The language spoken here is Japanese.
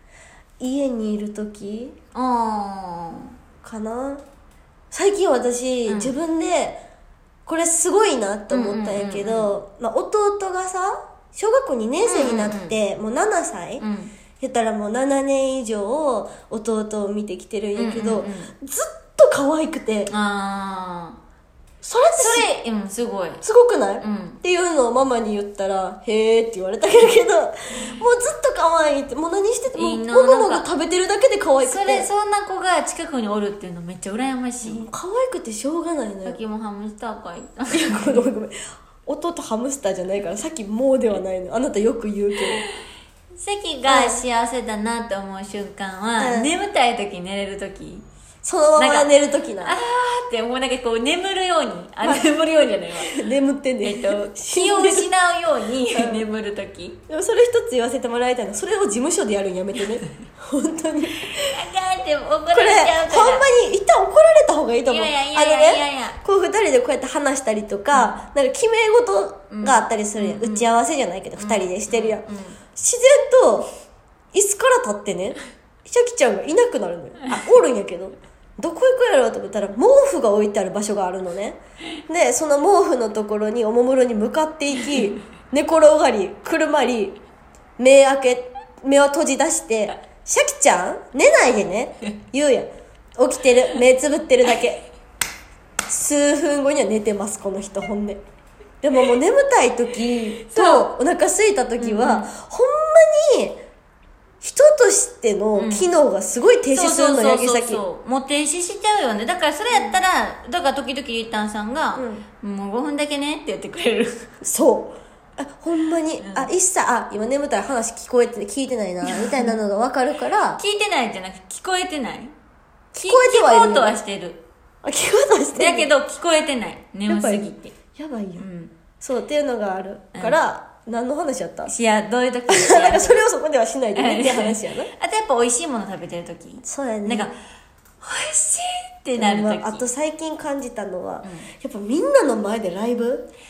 家にいる時うーん。かな最近私、自分で、これすごいなって思ったんやけど、まあ、弟がさ、小学校2年生になって、もう7歳、うん。言ったらもう7年以上弟を見てきてるんやけど、うんうんずっと可愛くて、あー。それってすそれ、うん、すごい。すごくない、うんっていうのをママに言ったら、へーって言われたけど、もうずっと可愛いって、もう何してても、いいなもぐもぐなんか食べてるだけで可愛くて。それ、そんな子が近くにおるっていうのめっちゃ羨ましい。可愛くてしょうがないのさよっ。きもハムスターかい た。いやごめんごめんごめん。弟ハムスターじゃないから、さっきもうではないの。あなたよく言うけど。関が幸せだなって思う瞬間は、うん眠たい時寝れる時そのまま寝るときなあ。ーってもうなんかこう眠るようにあ眠るようにじゃないわ眠ってんねえんっと、気を失うよう に眠るとき。でもそれ一つ言わせてもらいたいの。それを事務所でやるんやめ てね。本当に。あかんって怒られこれちゃうから。ほんまに一旦怒られた方がいいと思ういやいやあいのやいやいやいやねこう二人でこうやって話したりとか、なんか決め事があったりするやん、打ち合わせじゃないけど二人でしてるやん、自然と椅子から立ってねシャキちゃんがいなくなるのよあおるんやけどどこ行くやろうと思ったら毛布が置いてある場所があるのねでその毛布のところにおもむろに向かっていき 寝転がりくるまり目開け目を閉じ出して「シャキちゃん寝ないでね」言うやん起きてる目つぶってるだけ数分後には寝てますこの人ほんででももう眠たい時とお腹空いた時は、ほんまに人としての機能がすごい停止するのよ八木そうそうそう崎そうもう停止しちゃうよねだからそれやったらだから時々ゆったんさんが「もう5分だけね」って言ってくれる そうあほんまに、あ一切あ今眠たい話聞こえて聞いてないなみたいなのが分かるから聞いてないじゃなくて聞こえてない聞聞こえてはいる聞こうとはしてるあ聞こえたりしてんのだけど聞こえてない眠すぎてやばいよ、んそうっていうのがあるから、何の話やったしやどういう時 なんかそれをそこではしないでねっていう話 やなあとやっぱ美味しいもの食べてる時そうやねなんか「美味しい!」ってなる時まああと最近感じたのは、やっぱみんなの前でライブ